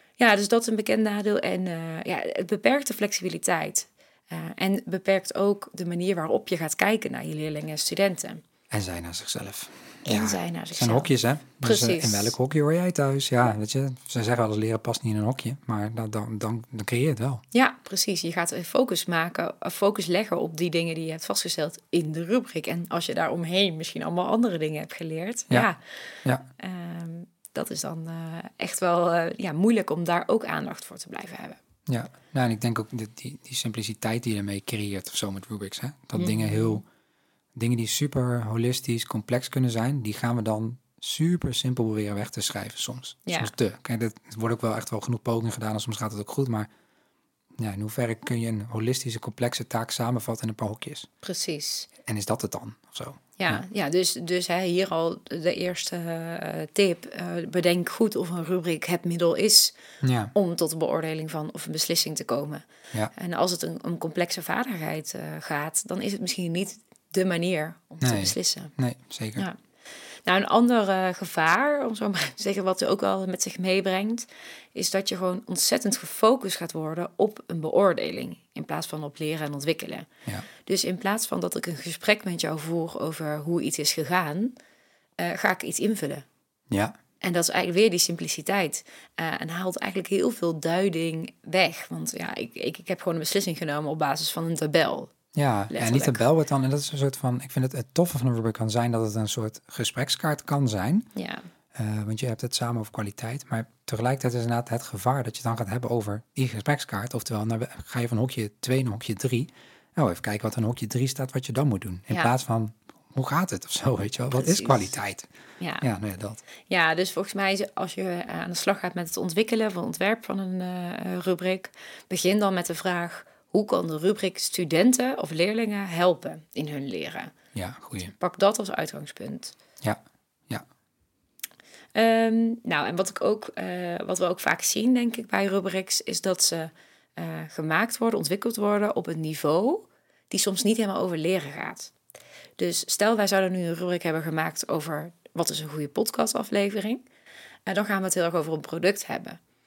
Ja, dus dat is een bekend nadeel. En eh, ja, het beperkt de flexibiliteit. En beperkt ook de manier waarop je gaat kijken naar je leerlingen en studenten. En zij naar zichzelf. En Ja, zij naar Het zijn zichzelf. hokjes, hè? Dus, eh, Precies. in welk hokje hoor jij thuis? Ja, weet je, ze zeggen wel eens leren past niet in een hokje, maar dan, dan, dan, dan creëer je het wel. Ja, precies. Je gaat focus maken, een focus leggen op die dingen die je hebt vastgesteld in de rubriek. En als je daar omheen misschien allemaal andere dingen hebt geleerd, Ja. ja, Ja, ehm, dat is dan eh, echt wel eh, ja, moeilijk om daar ook aandacht voor te blijven hebben. ja. Nou, en ik denk ook die, die, die simpliciteit die je ermee creëert of zo met rubrics, hè? Dat Mhm. dingen heel, dingen die super holistisch, complex kunnen zijn, die gaan we dan super simpel proberen weg te schrijven soms. Ja. Soms te. Kijk, dat er wordt ook wel echt wel genoeg pogingen gedaan en soms gaat het ook goed, maar ja, in hoeverre kun je een holistische, complexe taak samenvatten in een paar hokjes? Precies. En is dat het dan? Of zo? Ja, ja. dus, dus hè, hier al de eerste eh, tip. eh, bedenk goed of een rubriek het middel is Ja, om tot een beoordeling van of een beslissing te komen. ja, En als het een, een complexe vaardigheid eh, gaat, dan is het misschien niet de manier om te beslissen. nee, zeker. Ja. Nou, een ander eh, gevaar, om zo maar te zeggen, wat het ook wel met zich meebrengt, is dat je gewoon ontzettend gefocust gaat worden op een beoordeling, in plaats van op leren en ontwikkelen. Ja. Dus in plaats van dat ik een gesprek met jou voer over hoe iets is gegaan, eh, ga ik iets invullen. Ja, En dat is eigenlijk weer die simpliciteit. Eh, en haalt eigenlijk heel veel duiding weg. Want ja, ik, ik, ik heb gewoon een beslissing genomen op basis van een tabel. Ja, en die Letterlijk. tabel wordt dan, en dat is een soort van, ik vind het het toffe van een rubric kan zijn dat het een soort gesprekskaart kan zijn. Ja, Eh, want je hebt het samen over kwaliteit, maar tegelijkertijd is inderdaad het gevaar dat je dan gaat hebben over die gesprekskaart. Oftewel, nou, ga je van hokje 2 naar hokje 3. Nou, even kijken wat in hokje 3 staat, wat je dan moet doen. In Ja. plaats van, hoe gaat het of zo, weet je wel? Wat is kwaliteit? ja. Ja, nou ja, dat. Ja, dus volgens mij als je eh, aan de slag gaat met het ontwikkelen van ontwerp van een eh, rubriek, begin dan met de vraag: hoe kan de rubriek studenten of leerlingen helpen in hun leren? Ja, goeie. Pak dat als uitgangspunt. Ja, ja, Ehm, nou, en wat, ik ook, eh, wat we ook vaak zien, denk ik, bij rubrics, is dat ze eh, gemaakt worden, ontwikkeld worden op een niveau die soms niet helemaal over leren gaat. Dus stel, wij zouden nu een rubric hebben gemaakt over wat is een goede podcastaflevering. En dan gaan we het heel erg over een product hebben.